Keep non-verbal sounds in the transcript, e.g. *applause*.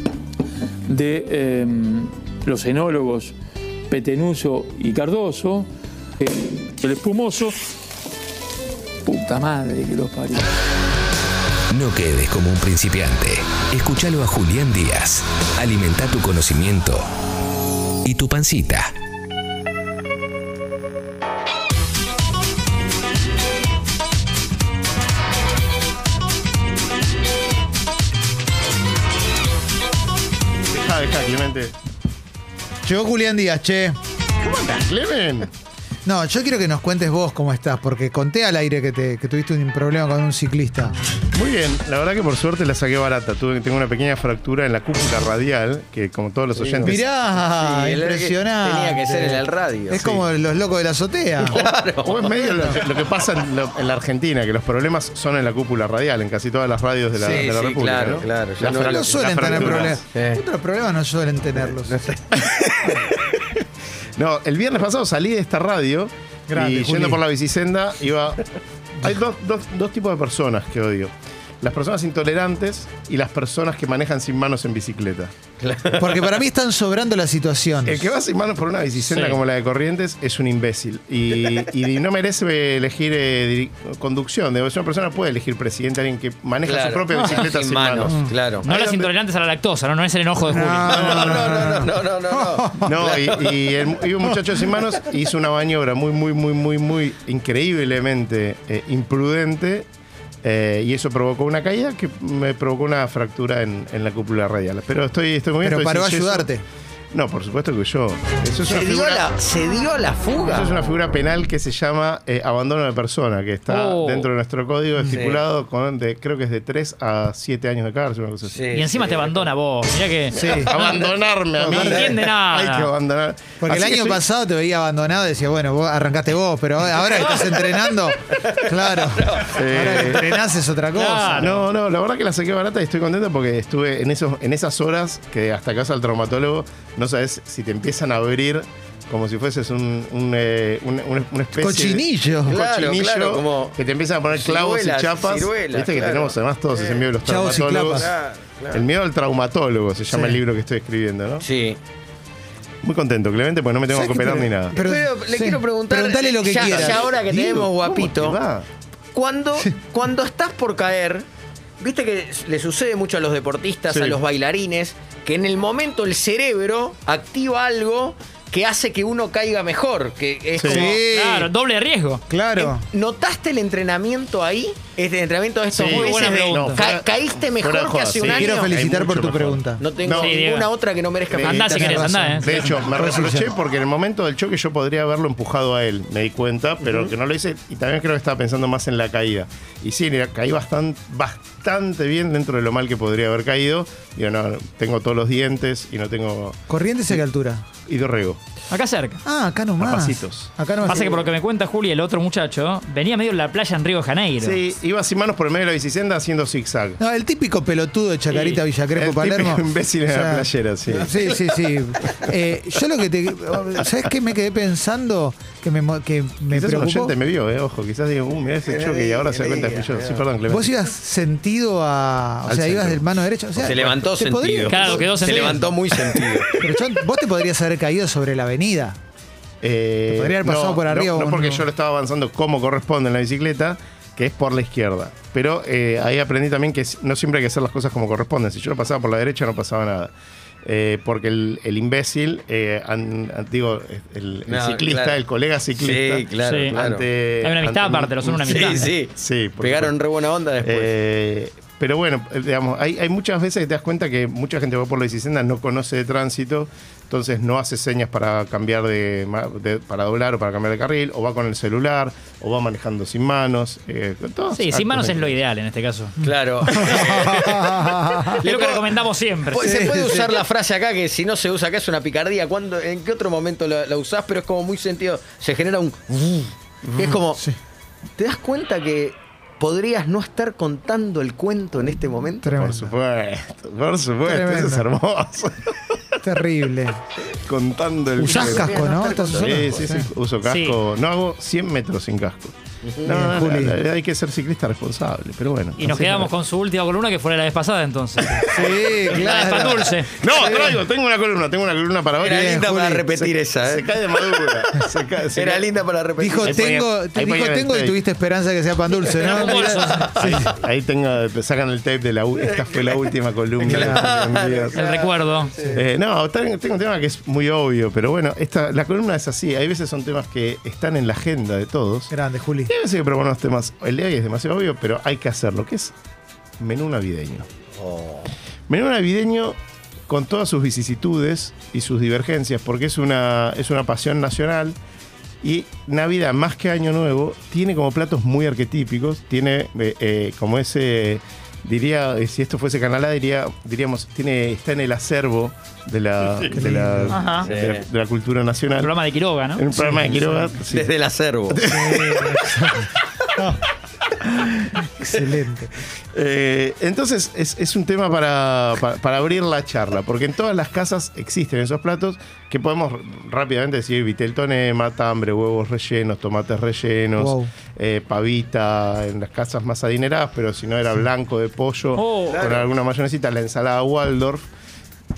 de eh, los enólogos Petenuso y Cardoso. Eh, El espumoso. Puta madre que los parió. No quedes como un principiante. Escúchalo a Julián Díaz. Alimenta tu conocimiento y tu pancita. Deja, deja, Clemente. Llegó Julián Díaz, che. ¿Cómo andás, Clemen? No, yo quiero que nos cuentes vos cómo estás, porque conté al aire que, te, que tuviste un problema con un ciclista. Muy bien, la verdad que por suerte la saqué barata. Tuve, tengo una pequeña fractura en la cúpula radial, que como todos los oyentes. Mirá, Sí, el- impresionante. Tenía que ser en el radio. Es como los locos de la azotea. O es medio lo, lo que pasa en, lo- en la Argentina, que los problemas son en la cúpula radial, en casi todas las radios de la, Sí, de la sí, República. claro, ¿no? claro. Las Ya no- fra- No no las suelen tener fracturas. problemas. Eh. Otros problemas no suelen tenerlos. No, el viernes pasado salí de esta radio Grande, y yendo Juli. por la bicisenda *laughs* iba. Hay dos, dos- dos tipos de personas que odio: las personas intolerantes y las personas que manejan sin manos en bicicleta. Porque para mí están sobrando la situación. El que va sin manos por una bicicenda como la de Corrientes es un imbécil. Y, y no merece elegir eh, diri- conducción. Debe ser una persona puede elegir presidente, alguien que maneja Claro. su propia bicicleta sin, Sin manos. manos, Mm. claro. No Ahí las donde- intolerantes a la lactosa, ¿no? No es el enojo de Juli. No, no, no, no, no, no, *laughs* no. No, y, y el- y un muchacho sin manos hizo una maniobra muy, muy, muy, muy, muy increíblemente eh, imprudente. eh, y eso provocó una caída que me provocó una fractura en, en la cúpula radial. Pero estoy, estoy muy bien. Pero estoy paró a sin yeso. ayudarte. No, por supuesto que yo. Eso es Se una dio, figura- la, se dio la Eso fuga. es una figura penal que se llama eh, abandono de persona, que está Oh. dentro de nuestro código estipulado con, de- creo que es de 3 a 7 años de cárcel, una cosa así. Sí, Y encima sí. te abandona vos. Mirá que. Sí. Abandonarme a mí. No entiende nada. Hay que abandonar. Porque Así el que año soy- pasado te veía abandonado y decía, bueno, vos arrancaste vos, pero ahora que estás entrenando, claro. Ahora que entrenás es otra cosa. Ah, Claro. No, no, la verdad que la saqué barata y estoy contento porque estuve en, esos, en esas horas que hasta casa al traumatólogo, no sabes si te empiezan a abrir como si fueses un, un, eh, un- un- una especie. de- Cochinillo. un Claro, cochinillo claro, como que te empiezan a poner clavos ciruelas, y chapas. ciruelas, Viste que claro. tenemos además todos ese miedo de los Chavos y traumatólogos. Claro, claro. El miedo al traumatólogo se llama Sí. el libro que estoy escribiendo, ¿no? Sí. Muy contento, Clemente, porque no me tengo que ¿Sabes qué? operar ni nada. Pero- Pero le sí. quiero preguntar. Preguntale lo que ya, quieras. ya ahora que Diego, tenemos ¿cómo guapito. te va? Cuando, cuando estás por caer, viste que le sucede mucho a los deportistas, Sí. a los bailarines, que en el momento el cerebro activa algo que hace que uno caiga mejor. Que es Sí. como- Sí, Claro, doble riesgo. claro. ¿Notaste el entrenamiento ahí? Este entrenamiento de estos Sí. meses Buena de- pregunta. ca- fuera- ¿Caíste mejor fuera de que joda, hace sí. un año? Quiero Hay felicitar mucho por tu mejor. pregunta. No tengo No. ninguna Sí, otra que no merezca Andá Andá felicitar. si tenés querés, andá, eh. razón. De hecho, me Resolución. reproché porque en el momento del choque yo podría haberlo empujado a él. Me di cuenta, pero que no lo hice. Y también creo que estaba pensando más en la caída. Y sí, mira, caí bastante, bastante bien dentro de lo mal que podría haber caído. Digo, no, tengo todos los dientes y no tengo. Corrientes a qué altura. Y Dorrego. Acá cerca. Ah, acá nomás. A pasitos. Acá nomás. Pasa que por lo que me cuenta Juli, el otro muchacho, venía medio de la playa en Río de Janeiro. Sí, iba sin manos por el medio de la bicicenda haciendo zigzag. No, el típico pelotudo de Chacarita Sí. Villacrespo El Palermo. típico imbécil en la playera, sí. Sí, sí, sí. Eh, yo lo que te. ¿Sabes qué me quedé pensando? Que me, mo- que me quizás un preocupó. oyente me vio, eh, ojo. Quizás digo, uh, mirá ese choque y ahora se da cuenta que yo. Sí, perdón, Clemente. Vos ibas sentido a. O Al sea, ibas centro. del mano derecha. O sea, Se levantó te podría- sentido. Claro, quedó Se sentido. levantó muy sentido. pero yo- vos te podrías haber caído sobre *laughs* la avenida. Eh, Te podría haber pasado no, por arriba No, o no porque no. yo lo estaba avanzando como corresponde en la bicicleta, que es por la izquierda. Pero eh, ahí aprendí también que no siempre hay que hacer las cosas como corresponden. Si yo lo pasaba por la derecha no pasaba nada. Eh, porque el, el imbécil, eh, an- an- digo, el, el No, ciclista, claro. el colega ciclista. Sí, claro, Sí. claro. ante- Hay una amistad ante- aparte, lo son una Sí, amistad. sí. Sí, por Pegaron supuesto. re buena onda después. Eh, pero bueno, eh, digamos, hay, hay muchas veces que te das cuenta que mucha gente va por la bicicenda, no conoce de tránsito, entonces no hace señas para cambiar de, ma- de- para doblar o para cambiar de carril, o va con el celular, o va manejando sin manos. eh, todos Sí, actos sin manos de- es lo ideal en este caso. *laughs* claro. Eh, Es lo que puedo- recomendamos siempre. Pues, se puede usar la frase acá que si no se usa acá es una picardía. ¿Cuándo, ¿En qué otro momento la, la usás? Pero es como muy sentido. Se genera un. Mm. que es como. ¿Te das cuenta que podrías no estar contando el cuento en este momento? Por Tremendo. supuesto, por supuesto, Tremendo. eso es hermoso. *laughs* Terrible. Contando el Usás cuento. casco, ¿no? Estás usando- Sí, sí, sí, uso casco. No hago 100 metros sin casco. No, Bien, no, no, Juli. no, hay que ser ciclista responsable, pero bueno. Y nos Así quedamos que- con su última columna que fue la vez pasada entonces. Sí, La de pan claro. dulce. No, traigo, tengo una columna, tengo una columna para hoy. Eh, Era linda Juli. para repetir esa, Se ¿eh? cae de madura. se cae- se Era cae- linda para Pues repetir. Dijo Ahí ponía- tengo, ahí te- dijo ponía el tengo y steak. tuviste esperanza que sea pan dulce, ¿no? Como bolso. Ahí, ahí tengo, sacan el tape de la u- esta fue la última columna. *laughs* Dios mío. El *laughs* recuerdo. Eh, no, ten- tengo un tema que es muy obvio, pero bueno, esta, la columna es así. Hay veces son temas que están en la agenda de todos. Grande, Juli. Y hay veces que proponemos temas. El de hoy es demasiado obvio, pero hay que hacerlo, que es menú navideño. Menú navideño con todas sus vicisitudes y sus divergencias, porque es una, es una pasión nacional. Y Navidad, más que Año Nuevo, tiene como platos muy arquetípicos, tiene eh, eh, como ese, diría, eh, si esto fuese Canalá, diría, diríamos, tiene, está en el acervo de la, de la, Ajá. de la- de la cultura El nacional. programa de Quiroga, ¿no? En un programa de Quiroga, sí. Desde el acervo. Excelente. Eh, entonces es, es un tema para, para- para abrir la charla, porque en todas las casas existen esos platos que podemos rápidamente decir vitel toné, matambre, huevos rellenos, tomates rellenos, Wow. eh, pavita en las casas más adineradas, pero si no era blanco de pollo Oh. con alguna mayonesita, la ensalada Waldorf